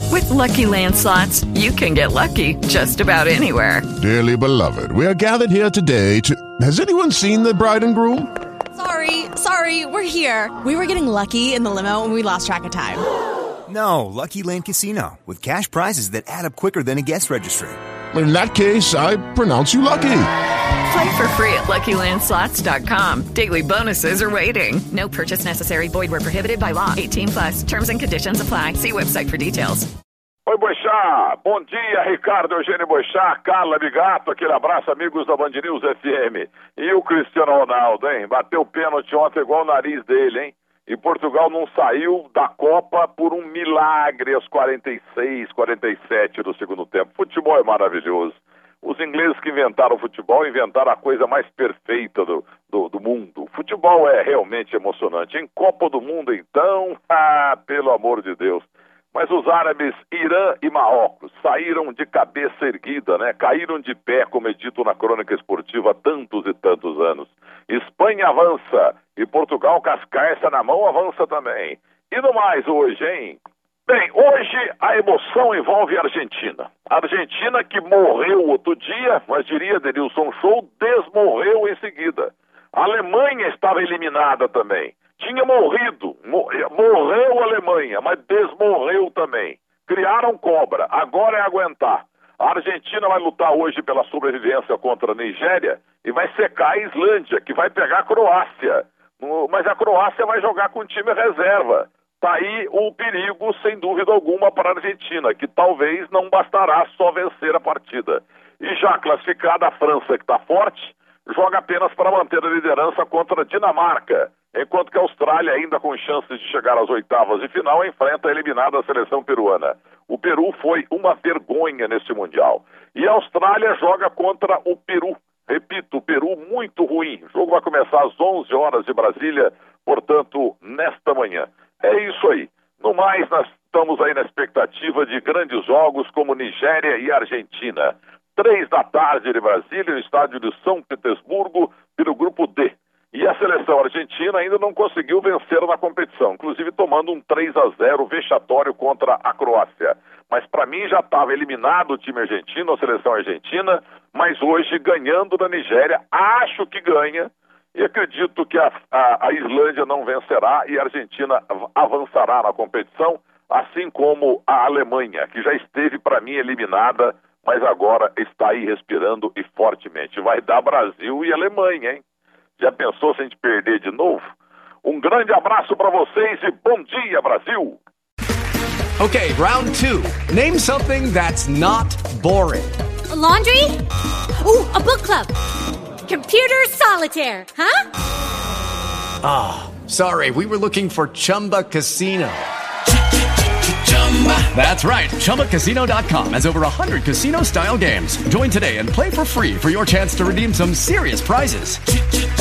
With Lucky Land slots, you can get lucky just about anywhere. Dearly beloved, we are gathered here today to... Has anyone seen the bride and groom? Sorry, sorry, we're here. We were getting lucky in the limo and we lost track of time. No, Lucky Land Casino, with cash prizes that add up quicker than a guest registry. In that case, I pronounce you lucky. Play for free at LuckyLandSlots.com. Daily bonuses are waiting. No purchase necessary. Void where prohibited by law. 18 plus. Terms and conditions apply. See website for details. Oi, Boixá. Bom dia, Ricardo Eugênio Boixá, Carla Bigato. Aquele abraço, amigos da Band News FM. E o Cristiano Ronaldo, hein? Bateu pênalti ontem igual o nariz dele, hein? E Portugal não saiu da Copa por um milagre aos 46, 47 do segundo tempo. Futebol é maravilhoso. Os ingleses que inventaram o futebol inventaram a coisa mais perfeita do, do, do mundo. Futebol é realmente emocionante. Em Copa do Mundo, então, ah, pelo amor de Deus. Mas os árabes Irã e Marrocos saíram de cabeça erguida, né? Caíram de pé, como é dito na crônica esportiva há tantos e tantos anos. Espanha avança e Portugal cascaça na mão avança também. E no mais hoje, hein? Bem, hoje a emoção envolve a Argentina. A Argentina que morreu outro dia, mas diria Denilson Show, desmorreu em seguida. A Alemanha estava eliminada também. Tinha morrido, morreu a Alemanha, mas desmorreu também. Criaram cobra, agora é aguentar. A Argentina vai lutar hoje pela sobrevivência contra a Nigéria e vai secar a Islândia, que vai pegar a Croácia. Mas a Croácia vai jogar com o time reserva. Está aí o perigo, sem dúvida alguma, para a Argentina, que talvez não bastará só vencer a partida. E já classificada a França, que está forte, joga apenas para manter a liderança contra a Dinamarca, enquanto que a Austrália, ainda com chances de chegar às oitavas de final, enfrenta a eliminada seleção peruana. O Peru foi uma vergonha neste Mundial. E a Austrália joga contra o Peru. Repito, o Peru muito ruim. O jogo vai começar às 11 horas de Brasília, portanto, nesta manhã. É isso aí. No mais, nós estamos aí na expectativa de grandes jogos como Nigéria e Argentina. Três da tarde de Brasília, no estádio de São Petersburgo, pelo grupo D. E a seleção argentina ainda não conseguiu vencer na competição, inclusive tomando um 3 a 0 vexatório contra a Croácia. Mas para mim já estava eliminado o time argentino, a seleção argentina, mas hoje ganhando da Nigéria, acho que ganha, e acredito que a, a, a Islândia não vencerá e a Argentina avançará na competição, assim como a Alemanha, que já esteve para mim eliminada, mas agora está aí respirando e fortemente. Vai dar Brasil e Alemanha, hein? Já pensou se a gente perder de novo? Um grande abraço para vocês e bom dia, Brasil! Okay, round two. Name something that's not boring. Laundry? Ooh, a book club. Computer solitaire, huh? Ah, oh, sorry, we were looking for Chumba Casino. That's right. ChumbaCasino.com has over 100 casino style games. Join today and play for free for your chance to redeem some serious prizes.